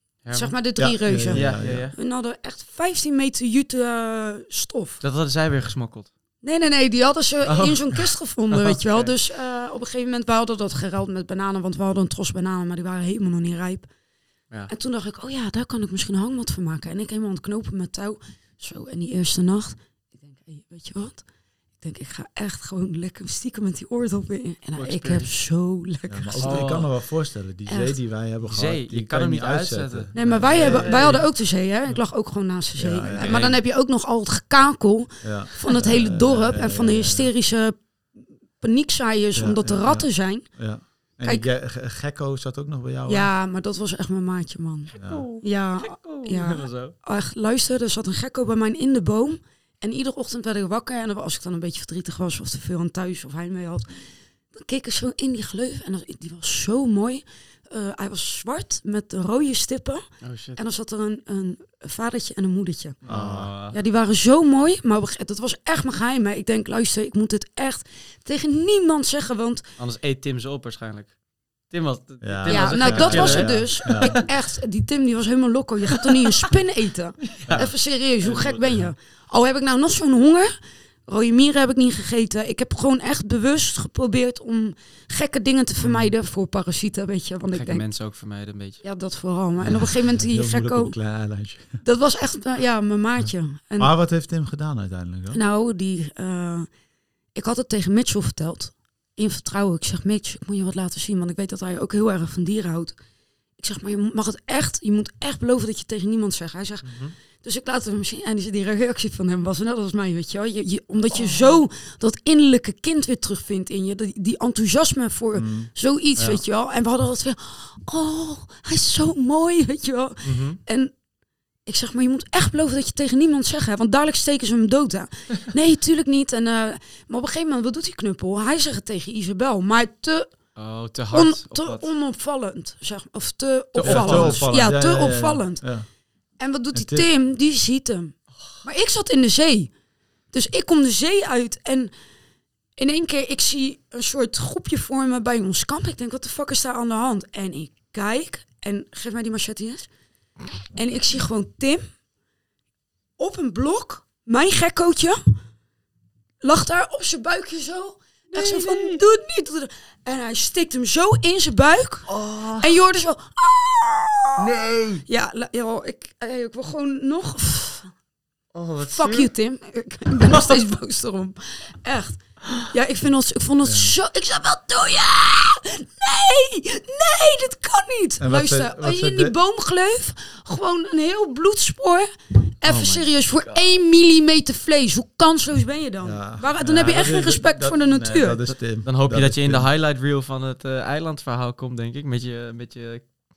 zeg maar de drie Ja, reuzen. Ja, ja, ja. We hadden echt 15 meter jute eh, stof. Dat hadden zij weer gesmokkeld. Nee, nee, nee, die hadden ze Oh. in zo'n kist gevonden, Oh, weet je wel. Dus eh, op een gegeven moment, we hadden dat geruild met bananen, want we hadden een tros bananen, maar die waren helemaal nog niet rijp. Ja. En toen dacht ik, oh ja, daar kan ik misschien een hangmat van maken. En ik helemaal aan het knopen met touw. Zo, en die eerste nacht, ik denk, hey, weet je wat? Ik denk, ik ga echt gewoon lekker stiekem met die oordoppen in. En nou, ik heb zo lekker Ja, maar ook, geslapen. ik kan me wel voorstellen, die zee die wij hebben gehad, zee, die je kan hem niet uitzetten. uitzetten. Nee, maar wij, Nee, hebben, nee, wij nee. hadden ook de zee, hè? Ik lag ook gewoon naast de zee. Ja, ja, maar dan heb je ook nog al het gekakel Ja. van het hele dorp Ja, en van de hysterische paniekzaaiers Ja, omdat er ja, ja. ratten zijn. Ja. En Kijk. gekko zat ook nog bij jou. hè? Ja, maar dat was echt mijn maatje, man. Ja. Ja, Gekko. Ja. Zo. echt, luister, er zat een gekko bij mij in de boom. En iedere ochtend werd ik wakker. En dan- als ik dan een beetje verdrietig was of te veel aan thuis of heimwee had, dan keek ik zo in die gleuf. En dat- die was zo mooi. Eh, hij was zwart met rode stippen. Oh shit. En dan zat er een, een vadertje en een moedertje. Ah. Ja, die waren zo mooi. Maar dat was echt mijn geheim. hè. Ik denk, luister, ik moet het echt tegen niemand zeggen. Want Anders eet Tim ze op waarschijnlijk. Tim was... Ja. Tim ja, was nou dat was het dus. Ja. Ik echt, die Tim die was helemaal loco. Je gaat toch niet een spin eten? Ja. Even serieus, hoe gek ben je? Al heb ik nou nog zo'n honger. Rode mieren heb ik niet gegeten. Ik heb gewoon echt bewust geprobeerd om gekke dingen te vermijden voor parasieten, weet je. Want ik Gekke denk, mensen ook vermijden een beetje. ja, dat vooral. Maar en op een gegeven moment die gekko, dat was echt, eh, ja, mijn maatje. En Maar wat heeft Tim gedaan uiteindelijk? Dan? nou, die, eh, ik had het tegen Mitchell verteld. In vertrouwen. Ik zeg, Mitch, ik moet je wat laten zien. Want ik weet dat hij ook heel erg van dieren houdt. Ik zeg, maar je mag het echt, je moet echt beloven dat je tegen niemand zegt. Hij zegt, Mhm. Dus ik laat hem zien. En die, reactie van hem was net als mij, weet je wel. Je, je, omdat je zo dat innerlijke kind weer terugvindt in je. Die, die enthousiasme voor Mm. zoiets, Ja. weet je wel. En we hadden altijd weer, oh, hij is zo mooi, weet je wel. Mhm. En ik zeg, maar je moet echt beloven dat je tegen niemand zegt, hè, want dadelijk steken ze hem dood. Hè. Nee, tuurlijk niet. En, eh, maar op een gegeven moment, wat doet die knuppel? Hij zegt het tegen Isabel, maar te, Oh, te hard. on, te onopvallend. Zeg, of te, Te opvallend. Ja, te opvallend. Ja, Ja, te ja, ja, ja. opvallend. En wat doet En die Tim? Tim? Die ziet hem. Maar ik zat in de zee. Dus ik kom de zee uit en in één keer, ik zie een soort groepje vormen bij ons kamp. Ik denk, wat de fuck is daar aan de hand? En ik kijk en geef mij die machete eens. En ik zie gewoon Tim op een blok, mijn gekkootje, lag daar op zijn buikje zo. Echt zo van, doe het niet. doe het. En hij stikt hem zo in zijn buik. En je hoorde zo... Nee. Ja, ja ik, eh, ik wil gewoon nog... Oh, wat Fuck zuur. you, Tim. Ik, ik ben nog steeds boos erom. Echt. Ja, ik, vind het, ik vond het zo... Ik zei, wat doe je? Nee! Nee, dit kan niet. En wat Luister, zei- wat als je zei in die de- boomgleuf gewoon een heel bloedspoor... Even my serieus, voor één millimeter vlees. Hoe kansloos ben je dan? Ja. Waar, dan Ja, heb je dat echt geen respect dat- voor de nee, natuur. dat is Tim. Dan hoop je dat, je in de highlight reel van het eh, eilandverhaal komt, denk ik. Met je, met je